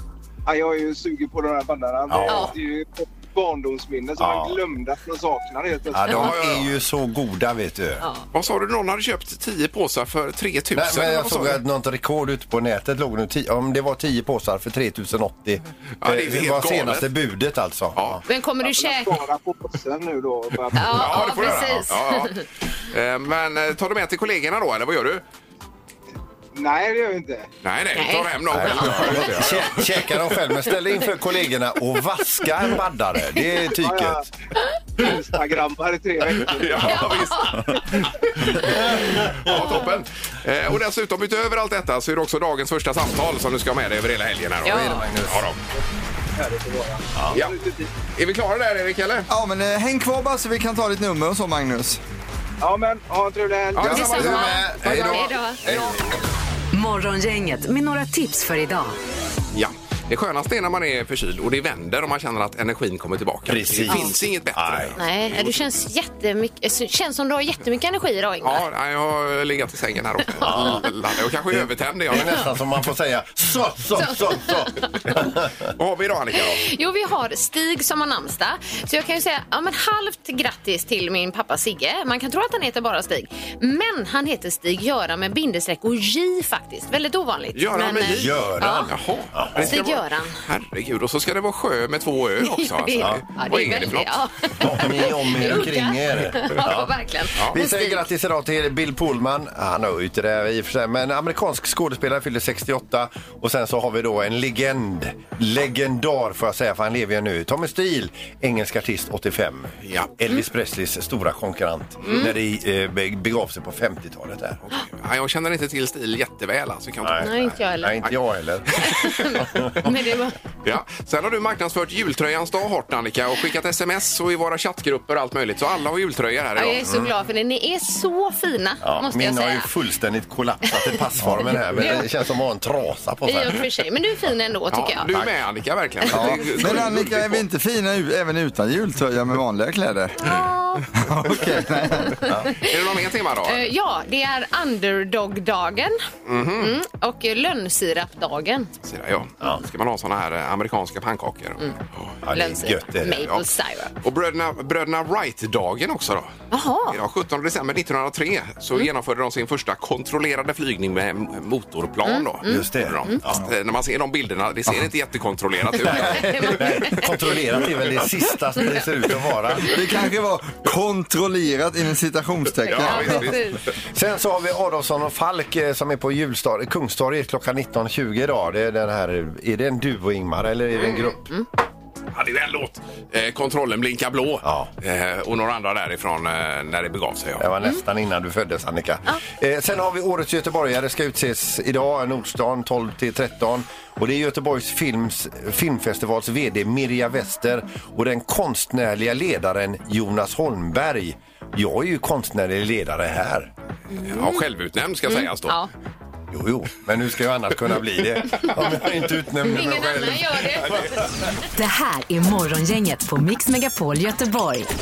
Ja, jag är ju sugen på de här bandarna. Ja. Det är ju ett barndomsminne som Ja. man glömde att man saknade helt Ja, plötsligt. de Ja, ja, ja. är ju så goda vet du. Vad sa du? Någon hade köpt 10 påsar för 3000? Nej, men eller jag vad sa såg du? att något rekord ute på nätet låg nu. Ti- Om det var 10 påsar för 3080. Ja, det är Eh, helt var galet. senaste budet alltså. Ja. Men kommer du käka? Spara på påsen nu då. och börja- Ja, det får du göra. Ja, ja. Eh, Men eh, tar du med till kollegorna då, eller vad gör du? Nej, det gör vi inte. Nej, nej, vi tar hem dem Nej, själva. Kä- Käka dem själv, men ställ in för kollegorna och vaska en baddare. Det är Ja, tyket. ja. Instagrammar i tre veckor. Ja, visst. ja, toppen. Eh, och dessutom, utöver allt detta, så är det också dagens första samtal som du ska ha med dig över hela helgen. Här, då. Ja. Det är det, Magnus. Ja, då. Ja. Är vi klara där, Erik? Eller? Ja, men eh, häng kvar bara så vi kan ta ditt nummer och så Magnus. Ja, men ha en trevlig helg. Alltså, Ja, Detsamma. detsamma. Du med. Hej då. Hej då. Morgongänget med några tips för idag. Ja. Det skönaste är när man är förkyld och det vänder och man känner att energin kommer tillbaka. Precis. Det finns inget bättre. Nej. Nej, nej, du känns jättemycket... eh, Känns som du har jättemycket energi idag, Ingmar. Ja, nej, jag har legat i sängen här uppe. Och kanske är övertänd. är Jag Det är nästan som man får säga så, så, så, så. Vad har vi idag, Annika? Då? Jo, vi har Stig som har namnsdag. Så jag kan ju säga ja, men halvt grattis till min pappa Sigge. Man kan tro att han heter bara Stig. Men han heter Stig-Göran med bindestreck och J faktiskt. Väldigt ovanligt. Göran men, med eh, J. Göran. Jaha. Det ska vara- Göran. Herregud, och så ska det vara sjö med två ö också. Alltså. Ja, Vad är det för något? ja. Om er, om er och kring er. ja, verkligen. Vi säger grattis idag till Bill Pullman. Han har ju inte det i och för sig, men amerikansk skådespelare fyller 68. Och sen så har vi då en legend, legendar får jag säga, för han lever ju nu. Tommy Steele, engelsk artist 85. Ja. Elvis Presleys stora konkurrent när det eh, be- begav sig på 50-talet där. Ja, jag känner inte till stil jätteväl. Alltså, kan jag inte- Nej, inte jag heller. Nej, inte jag heller. Men det var... Ja. Sen har du marknadsfört jultröjans dag hårt, Annika, och skickat sms och i våra chattgrupper och allt möjligt. Så alla har jultröjor här ja, jag idag. är så glad för det. Ni är så fina, Ja, måste jag min har ju säga. fullständigt kollapsat i passformen här, men det känns som att ha en trasa på I och sig. för sig. Men du är fin ändå, tycker Ja, jag. du är med, Annika, verkligen. Ja. Det- det- Men Annika, är vi inte fina u- även utan jultröja med vanliga kläder? Ja. Okej, nej. Är det någon mer tema då? Eh, Ja, det är underdog-dagen mm, och eh, lönnsirapdagen. Ja. ja. Ska man ha såna här eh, amerikanska pannkakor? Mm. Ja, det är Lönnsirap. gött det. där. Maple Ja. syrup. Och bröderna, bröderna Wright-dagen också då. Jaha. Mm. Idag 17 december 1903 så genomförde de sin första kontrollerade flygning med m- Mm. motorplan då. Mm. Just det. Gjorde de. Fast, eh, När man ser de bilderna, det ser inte jättekontrollerat ut. Kontrollerat är väl det sista som det ser ut att vara. Det kanske var kontrollerat inom citationstecken. Ja, visst, visst. Precis. Sen så har vi Adolfsson och Falk eh, som är på julstar- Kungstorget klockan 19.20 idag. Det är, den här, är det en duo, Ingmar, eller är det Mm, en grupp? Ja, det är en låt. Eh, kontrollen blinkar blå. Ja. Eh, och några andra därifrån eh, när det begav sig. Det Ja. var nästan Mm. innan du föddes, Annika. Eh, sen har vi Årets Göteborgare ska utses idag, Nordstan 12 till 13. Och det är Göteborgs films, filmfestivals vd Mirja Wester och den konstnärliga ledaren Jonas Holmberg. Jag är ju konstnärlig ledare här. Ja, självutnämnd ska Mm. sägas då. Ja. Jo, jo, men hur ska jag annars kunna bli det? Om jag inte utnämner mig Ingen själv. annan gör det. Det här är Morgongänget på Mix Megapol Göteborg.